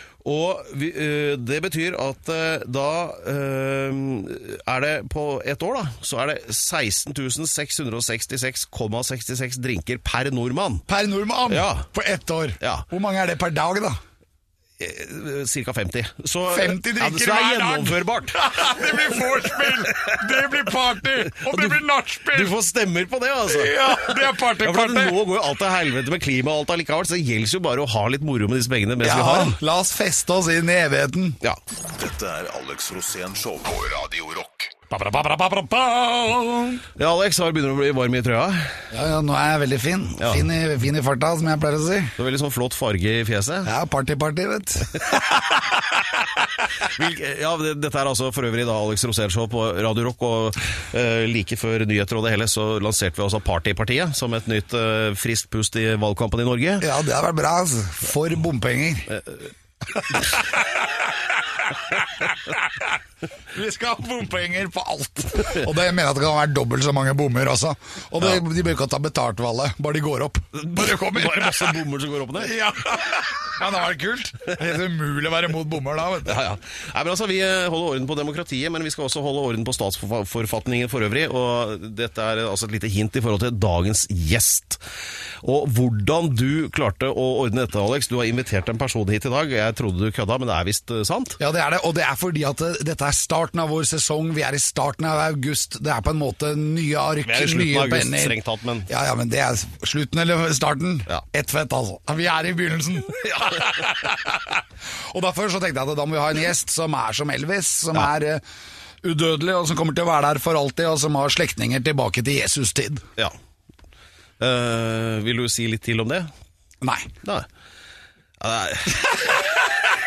Og vi, eh, det betyr at eh, da eh, er det på ett år, da, så er det 16 666,66 drinker per nordmann. Per nordmann Ja. på ett år. Ja. Hvor mange er det per dag, da? Ca. 50. Eh, Så, eh, 50 ja, drinker så det er hver dag. gjennomførbart. det blir vorspiel! Det blir party! Og det blir Du nachspiel! får stemmer på det, altså. Ja, det er party, Ja, for at party! Nå går jo alt til helvete med klima og alt allikevel, så det gjelder jo bare å ha litt moro med disse pengene mens Ja, vi har dem. la oss feste oss inn i evigheten. Ja. Dette er Alex Rosén Show på Radio Rock. ja, Alex, har begynner å bli varm i trøya. Ja, ja, nå er jeg veldig fin. Ja. Fin, i, fin i farta, som jeg pleier å si. Det er Veldig sånn flott farge i fjeset. Ja, party-party, vet du. Hvilke- Ja, det- Dette er altså for øvrig da Alex Rosén Show på Radio Rock, og eh, like før nyheter og det hele så lanserte vi også Partypartiet som et nytt eh, friskt pust i valgkampen i Norge. Ja, det har vært bra, altså. For bompenger. eh. Vi skal ha bompenger på alt. Og det mener jeg at det kan være dobbelt så mange bommer også. Og det, de bør ikke ta betalt for alle, bare de går opp. Bare de kommer. Bare masse bommer som går opp og ned. Ja, men det var kult. Det er helt umulig å være mot bommer da, vet du. Ja, ja. Nei, men altså, Vi eh, holder orden på demokratiet, men vi skal også holde orden på statsforfatningen for øvrig. og Dette er eh, altså et lite hint i forhold til dagens gjest. Og Hvordan du klarte å ordne dette, Alex. Du har invitert en person hit i dag. Jeg trodde du kødda, men det er visst eh, sant? Ja, det er det, og det er fordi at eh, dette er starten av vår sesong, vi er i starten av august, det er på en måte nye ark, Vi er i slutten nye av august, penner. strengt tatt, men- Ja, ja, men det er slutten eller starten, Ja. ett fett altså. Vi er i begynnelsen. og derfor så tenkte jeg at da må vi ha en gjest som er som Elvis, som er eh, udødelig, og som kommer til å være der for alltid, og som har slektninger tilbake til Jesus tid. Ja. Eh, vil du si litt til om det? Nei. Nei. Ja, det er-